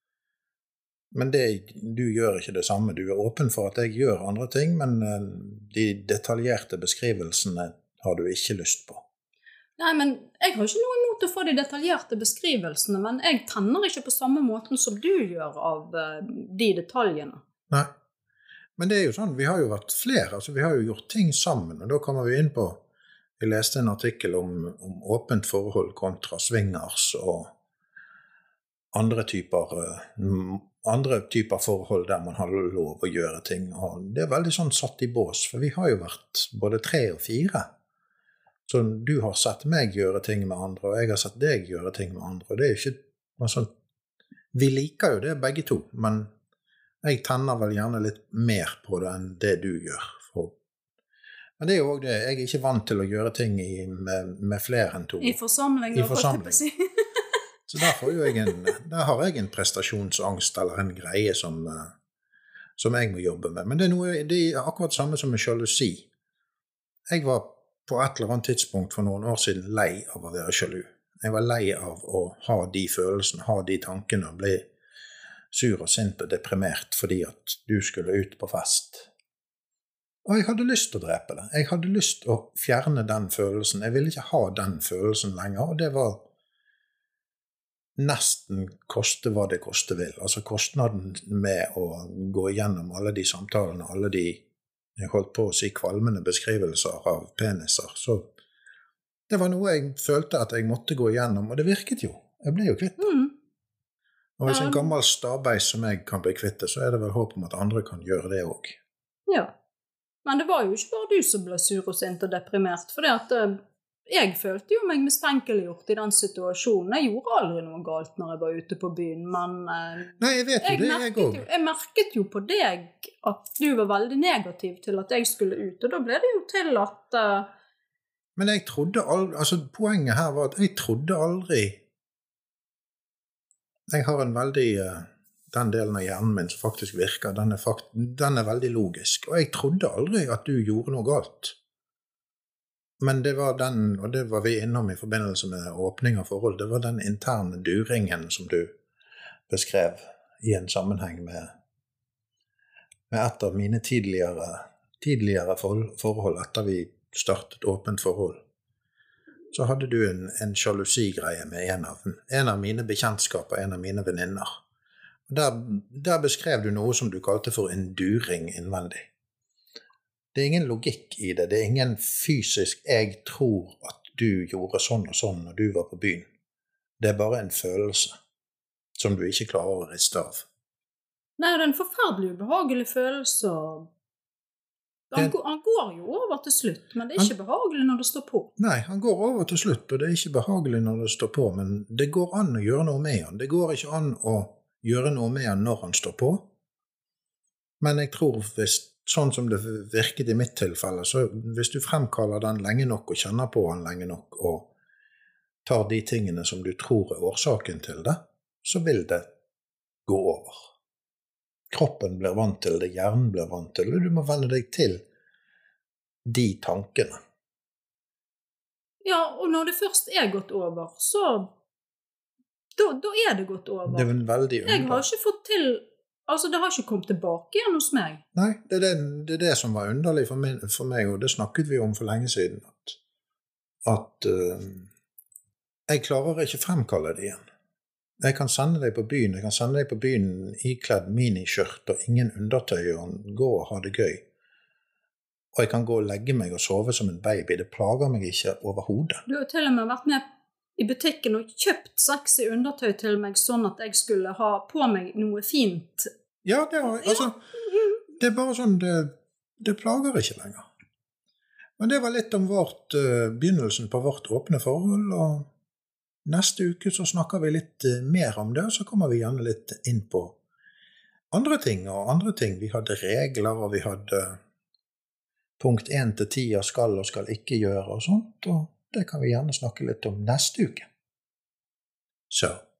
Men det, du gjør ikke det samme. Du er åpen for at jeg gjør andre ting, men eh, de detaljerte beskrivelsene har du ikke lyst på. Nei, men Jeg har ikke noe imot å få de detaljerte beskrivelsene, men jeg tenner ikke på samme måten som du gjør av eh, de detaljene. Nei. Men det er jo sånn, vi har jo vært flere. altså Vi har jo gjort ting sammen. og Da kommer vi inn på Jeg leste en artikkel om, om åpent forhold kontra swingers og andre typer eh, andre typer forhold der man har lov å gjøre ting. Og det er veldig sånn satt i bås, for vi har jo vært både tre og fire. Så du har sett meg gjøre ting med andre, og jeg har sett deg gjøre ting med andre. og det er ikke noe altså, Vi liker jo det begge to, men jeg tenner vel gjerne litt mer på det enn det du gjør. For. Men det er jo òg det, jeg er ikke vant til å gjøre ting i, med, med, flere enn to. I forsamling, I forsamling. Så der, en, der, har jeg en prestasjonsangst eller en greie som, eh, som jeg må jobbe med. Men det er, noe, det er akkurat samme som med sjalusi. Jeg var på et eller annet tidspunkt for noen år siden lei av å være sjalu. Jeg var lei av å ha de følelsene, ha de tankene, og bli sur og sint og deprimert fordi at du skulle ut på fest. Og jeg hadde lyst til å drepe det. Jeg hadde lyst til å fjerne den følelsen. Jeg ville ikke ha den følelsen lenger, og det var nesten koste hva det koste vil. Altså kostnaden med å gå igjennom alle de samtalene, alle de jeg holdt på å si kvalmende beskrivelser av peniser. Så det var noe jeg følte at jeg måtte gå igjennom, og det virket jo. Jeg ble jo kvitt det. Mm. Og hvis en gammel stabeis som jeg kan bli kvitt det, så er det vel håp om at andre kan gjøre det òg. Ja. Men det var jo ikke bare du som ble sur og sint og deprimert. For det at eh, jeg følte jo meg mistenkeliggjort i den situasjonen. Jeg gjorde aldri noe galt når jeg var ute på byen, men eh, Nei, jeg vet jeg det, jeg òg. Jeg merket jo på deg at du var veldig negativ til at jeg skulle ut, og da ble det jo til at uh... Men jeg trodde aldri Altså, poenget her var at jeg trodde aldri Jeg har en veldig uh, den delen av hjernen min som faktisk virker, den er, fakt den er veldig logisk. Og jeg trodde aldri at du gjorde noe galt. Men det var den, og det var vi innom i forbindelse med åpning av forhold, det var den interne duringen som du beskrev i en sammenheng med, med et av mine tidligere, tidligere forhold etter vi startet åpent forhold. Så hadde du en, en sjalusigreie med en av, en av mine bekjentskaper, en av mine venninner. Der, der beskrev du noe som du kalte for en during innvendig. Det er ingen logikk i det. Det er ingen fysisk 'jeg tror at du gjorde sånn og sånn når du var på byen'. Det er bare en følelse som du ikke klarer å riste av. Nei, det er en forferdelig ubehagelig følelse. Han, det, han, går jo over til slutt, men det er ikke han, behagelig når det står på. Nei, han går over til slutt, og det er ikke behagelig når det står på, men det går an å gjøre noe med han. Det går ikke an å gjøre noe med han når han står på, men jeg tror hvis sånn som det virket i mitt tilfelle, så hvis du fremkaller den lenge nok og kjenner på den lenge nok og tar de tingene som du tror er årsaken til det, så vil det gå over. Kroppen blir vant til det, hjernen blir vant til det, og du må venne deg til de tankene. Ja, og når det først er gått over, så Da, da er det gått over. Det er veldig Jeg har ikke fått til Altså, det har ikke kommet tilbake igjen hos meg. Nei, det er det, det, er det som var underlig for meg, for meg, og det snakket vi om for lenge siden. At, at uh, jeg klarer ikke fremkalle det igjen. Jeg kan sende deg på byen jeg kan sende deg på byen ikledd miniskjørt og ingen undertøy og gå og ha det gøy. Og jeg kan gå og legge meg og sove som en baby. Det plager meg ikke overhodet. Du har til og med vært med i butikken og kjøpt sexy undertøy til meg sånn at jeg skulle ha på meg noe fint. Ja, det, var, altså, det er bare sånn det, det, plager ikke lenger. Men det var litt om vårt, uh, begynnelsen på vårt åpne forhold. og Neste uke så snakker vi litt uh, mer om det, og så kommer vi gjerne litt inn på andre ting og andre ting. Vi hadde regler, og vi hadde punkt én til ti av skal og skal ikke gjøre og sånt. og det kan vi gjerne snakke litt om neste uke. Så